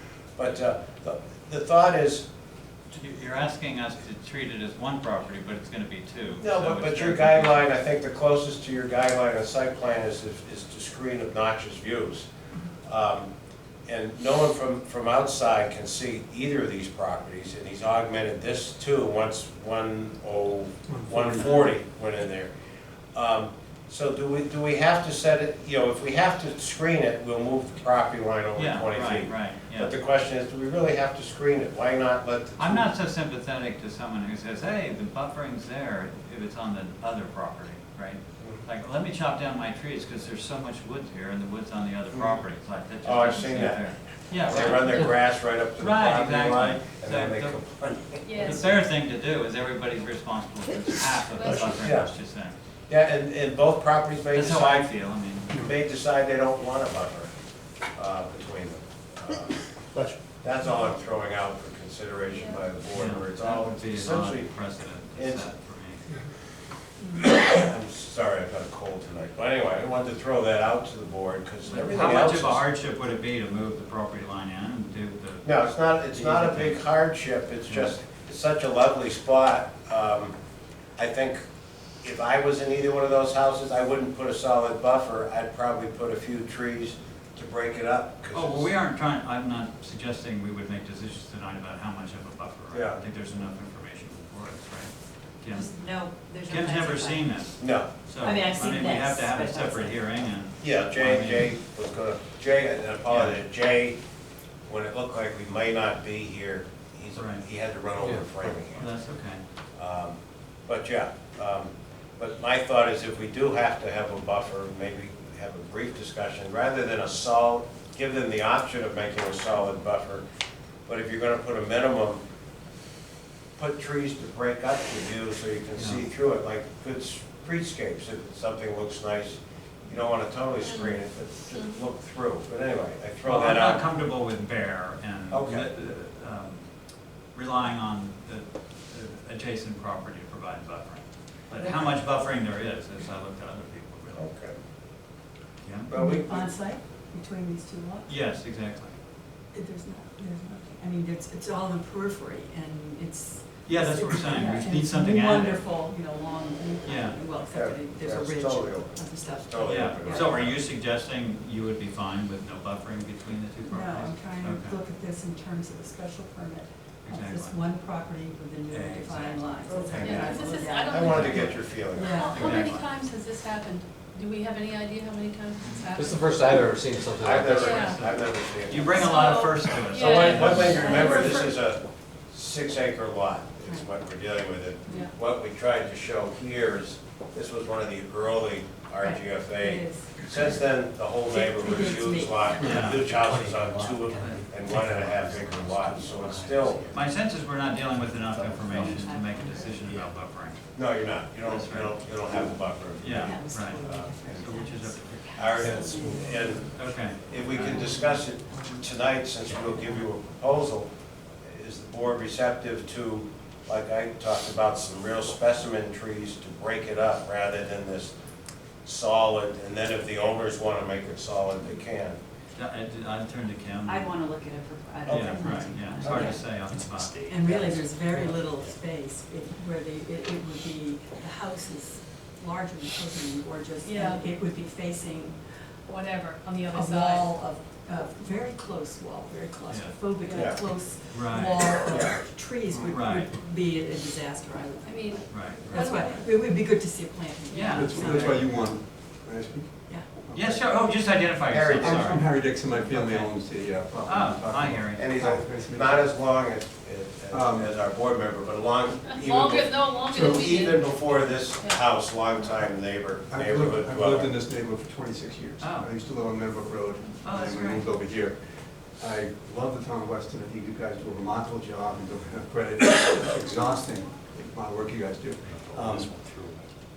But uh, the- the thought is, You- You're asking us to treat it as one property, but it's gonna be two. no, so but- it's but your very confusing. guideline, I think the closest to your guideline on site plan is, is to screen obnoxious views. Um, And no one from, from outside can see either of these properties, and he's augmented this too, once one oh, one forty went in there. Um, So do we, do we have to set it, you know, if we have to screen it, we'll move the property line over Yeah, twenty right, feet. right, But yeah. the question is, do we really have to screen it? Why not let the? I'm not so sympathetic to someone who says, hey, the buffering's there if it's on the other property, right? Mm-hmm. Like, let me chop down my trees, because there's so much woods here, and the wood's on the other property, it's like, that just Mm-hmm. Oh, I've doesn't seen seem that. fair. Yeah, They right. run their grass right up to the Right, property exactly. line, and then So they the- complain. The Yes. fair thing to do is everybody's responsible for half of the That's- buffering, yeah. that's just saying. Yeah, and, and both properties may That's how I decide, feel, I mean, may decide they don't want a buffer, uh, between them. Uh, That's all I'm throwing out for consideration by the you board, know, where it's that all would be an essentially, odd precedent to it's- set for me. I'm sorry, I've got a cold tonight, but anyway, I wanted to throw that out to the board, because everything How else much is. of a hardship would it be to move the property line in and do the, No, it's not, it's not a big hardship, it's just, it's such a lovely spot. Um, I think if I was in either one of those houses, I wouldn't put a solid buffer, I'd probably put a few trees to break it up. 'cause oh, well, it's- we aren't trying, I'm not suggesting we would make decisions tonight about how much of a buffer. right? Yeah. I think there's enough information for us, right? Kim, There's no, there's no. Kim's plans never in seen mind. this, No, so. I mean, I've seen We have this, to have a but that's separate it. hearing and. yeah, I Jay, mean, Jay was gonna, Jay, I apologize, Jay, when it looked like we may not be here, he's, Right. he had to run over to Framingham. well, That's okay. Um, But yeah, um, but my thought is if we do have to have a buffer, maybe have a brief discussion, rather than a solid, give them the option of making a solid buffer. But if you're gonna put a minimum, put trees to break up the view so you can see Yeah. through it, like good streetscapes, if something looks nice. You don't wanna totally screen it, but just look through. But anyway, I throw Well, I'm that not out. comfortable with bare and Okay. uh, um, relying on the the adjacent property to provide buffering. But how much buffering there is, as I looked at other people, really. Okay. Yeah? Well, we, On site between these two lots? Yes, exactly. There's not, there's nothing, I mean, it's, it's all in the periphery and it's. Yeah, that's what we're it's- yeah, saying, and we need it's something added. Wonderful, you know, long, Yeah. well, except that it- there's Yeah, a it's ridge totally open. of the stuff. Totally. Yeah, so are you suggesting you would be fine with no buffering between the two No, properties? I'm trying Okay. to look at this in terms of a special permit of this Exactly. one property within your defined lines. That's Okay. what Yeah, I 'cause wrote this is- I down. don't I wanted to get your feeling. Yeah. How how many Exactly. times has this happened? Do we have any idea how many times it's This is the happened? first I've ever seen something like I've this. never, Yeah. I've never seen it. You bring a lot of firsts to us. So one, Yeah. one thing to remember, this is a six acre lot, is what we're dealing with. it. Yeah. What we tried to show here is, this was one of the early It RGFA. is. Since then, the whole neighborhood is huge lot, Yeah. huge houses on two and one and a half acre lots, so it's still, My sense is we're not dealing with enough information to make a decision about buffering. no, you're not, you don't, That's you right. don't, you don't have a buffer. Yeah, That was right. totally Uh, different. So which is Our, and a, okay. If we can discuss it tonight, since we'll give you a proposal, is the board receptive to, like I talked about, some real specimen trees to break it up rather than this solid, and then if the owners want to make it solid, they can. I- I- I'd turn to Kim. I'd want to look at it for, I'd. Yeah, right, yeah, it's hard to Okay. say off the spot. And really, there's very little space it- where the, it it would be, the house is larger than totally gorgeous. Yeah. and It would be facing Whatever, on the other a side. wall of, a very close wall, very claustrophobic, Yeah. a close Right. wall Yeah. of trees would, Right. would be a disaster, I would I think. mean, Right, right. That's why, it would be good to see a plan. Yeah. That's, that's why you want, may I speak? Yeah. Yeah, sure, oh, just identify Harry yourself, I'm I'm sorry. Harry Dixon, my family owns the uh, property. I'm Oh, talking hi, about. Harry. And he's a- not as long as, as- Um, as our board member, but long, longer, even, no, longer than So we even did. before this house, longtime neighbor, I've neighborhood lived, I've lived in dweller. this neighborhood for twenty-six years. Oh. I used to live on Meadowbrook Road. Oh, that's And then great. we moved over here. I love the town of Weston, I think you guys do a remarkable job and don't have credit. It's Exhausting, the amount of work you guys do. Um,